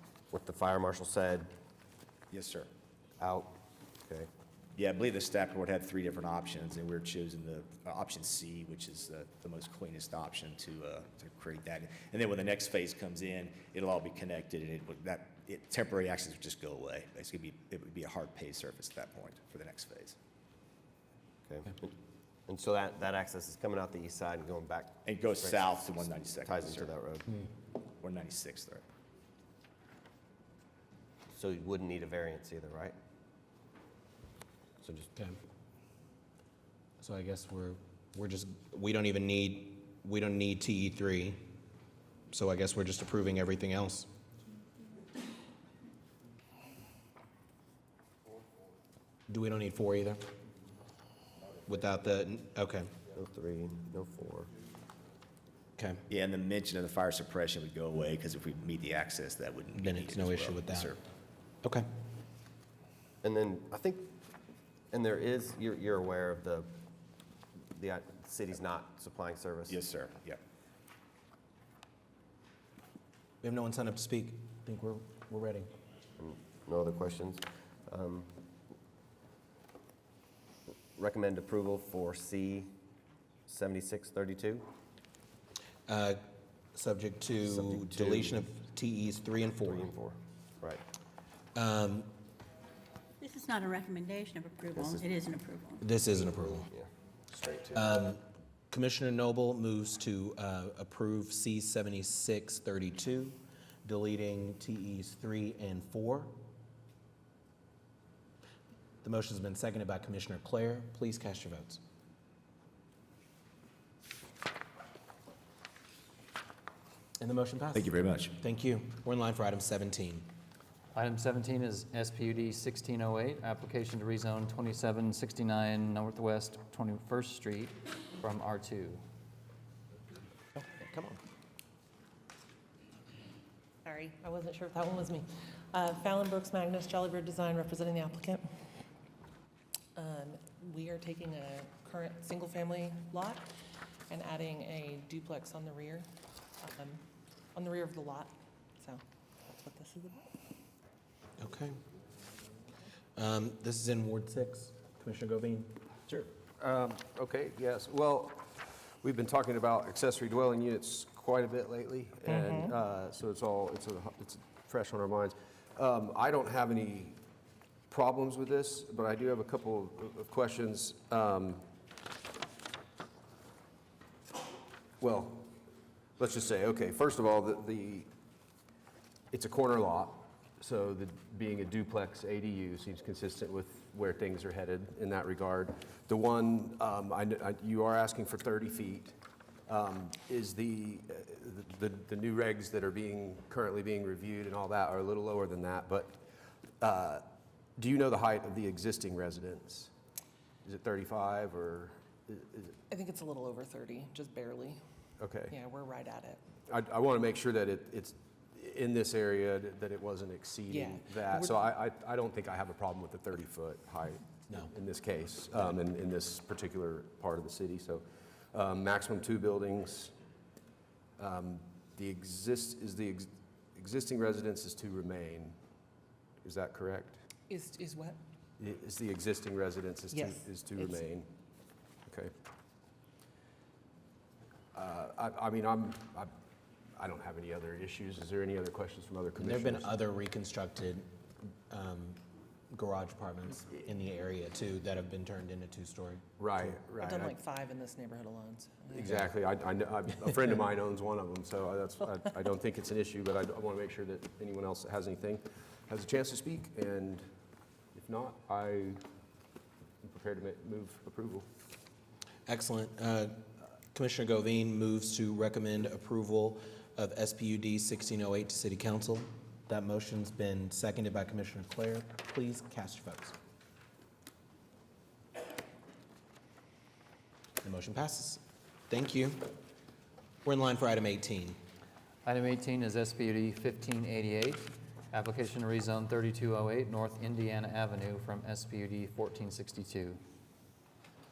what the fire marshal said Yes, sir. out? Okay. Yeah, I believe the staff board had three different options, and we are choosing the uh, option C, which is uh, the most cleanest option to, uh, to create that. And then when the next phase comes in, it'll all be connected, and it would, that, it, temporary access would just go away. It's gonna be, it would be a hard paved surface at that point for the next phase. Okay. And so that, that access is coming out the east side and going back, And it goes south to Hmm. one ninety-second. ties into that road? One ninety-sixth, there. So you wouldn't need a variance either, right? So just, Okay. So I guess we're, we're just, we don't even need, we don't need TE three, so I guess we're just approving everything else. Do we don't need four either? Without the, okay, no three, no four. okay. Yeah, and the mention of the fire suppression would go away, because if we meet the access, that wouldn't be Then needed it's no as issue well. with Yes, that. sir. Okay, And then, I think, and there is, you're, you're aware of the, the uh, city's not supplying service? Yes, sir, yep. we have no one signed up to speak. I think we're, we're ready. No other questions? Um, Recommend approval for C 7632? Uh, Subject to Subject to- deletion of TEs three and four. Three and four. Right. Um, This is not a recommendation of approval, it is an approval. This is an approval. Yeah. Straight to. Um, Commissioner Noble moves to uh, approve C-7632, deleting TEs 3 and 4. The motion's been seconded by Commissioner Clare. Please cast your votes. And the motion passes. Thank you very much. Thank you. We're in line for item 17. Item 17 is SPUD 1608, application to rezone 2769 Northwest 21st Street from R2. Come on. Sorry, I wasn't sure if that one was me. Uh, Fallon Brooks Magnus, Jolly Bird Design, representing the applicant. Um, We are taking a current single-family lot and adding a duplex on the rear, um, on the rear of the lot. So that's what this is about. Okay. Um, This is in Ward 6. Commissioner Govine? Sure. Um, Okay, yes. Well, we've been talking about accessory dwelling units quite a bit lately, and uh, so it's all, it's, a- it's fresh on our minds. Um, I don't have any problems with this, but I do have a couple of- of questions. Um, Well, let's just say, okay, first of all, the- the, it's a corner lot, so the, being a duplex ADU seems consistent with where things are headed in that regard. The one, um, I kn- I- you are asking for 30 feet, um, is the, uh, the, the new regs that are being, currently being reviewed and all that are a little lower than that, but uh, do you know the height of the existing residence? Is it 35 or, i- is it, I think it's a little over 30, just barely. okay. Yeah, we're right at it. I, I want to make sure that it, it's in this area, th- that it wasn't exceeding Yeah. that. So I, I, I don't think I have a problem with the 30-foot height. No. In this case, um, in, in this particular part of the city, so, um, maximum two buildings. Um, The exist, is the ex- existing residence is to remain, is that correct? Is, is what? I- Is the existing residence is to, Yes, is to it's- remain? Okay. Uh, I, I mean, I'm, I- I don't have any other issues. Is there any other questions from other And there have been commissioners? other reconstructed um, garage apartments in the area too that have been turned into two-story. Right, right. I've done I- like five in this neighborhood alone, so. Exactly. I, I know, I- a friend of mine owns one of them, so I- that's, I- I don't think it's an issue, but I want to make sure that anyone else that has anything has a chance to speak, and if not, I am prepared to ma- move approval. Excellent. Uh, Commissioner Govine moves to recommend approval of SPUD 1608 to City Council. That motion's been seconded by Commissioner Clare. Please cast your votes. The motion passes. Thank you. We're in line for item 18. Item 18 is SPUD 1588, application to rezone 3208 North Indiana Avenue from SPUD 1462.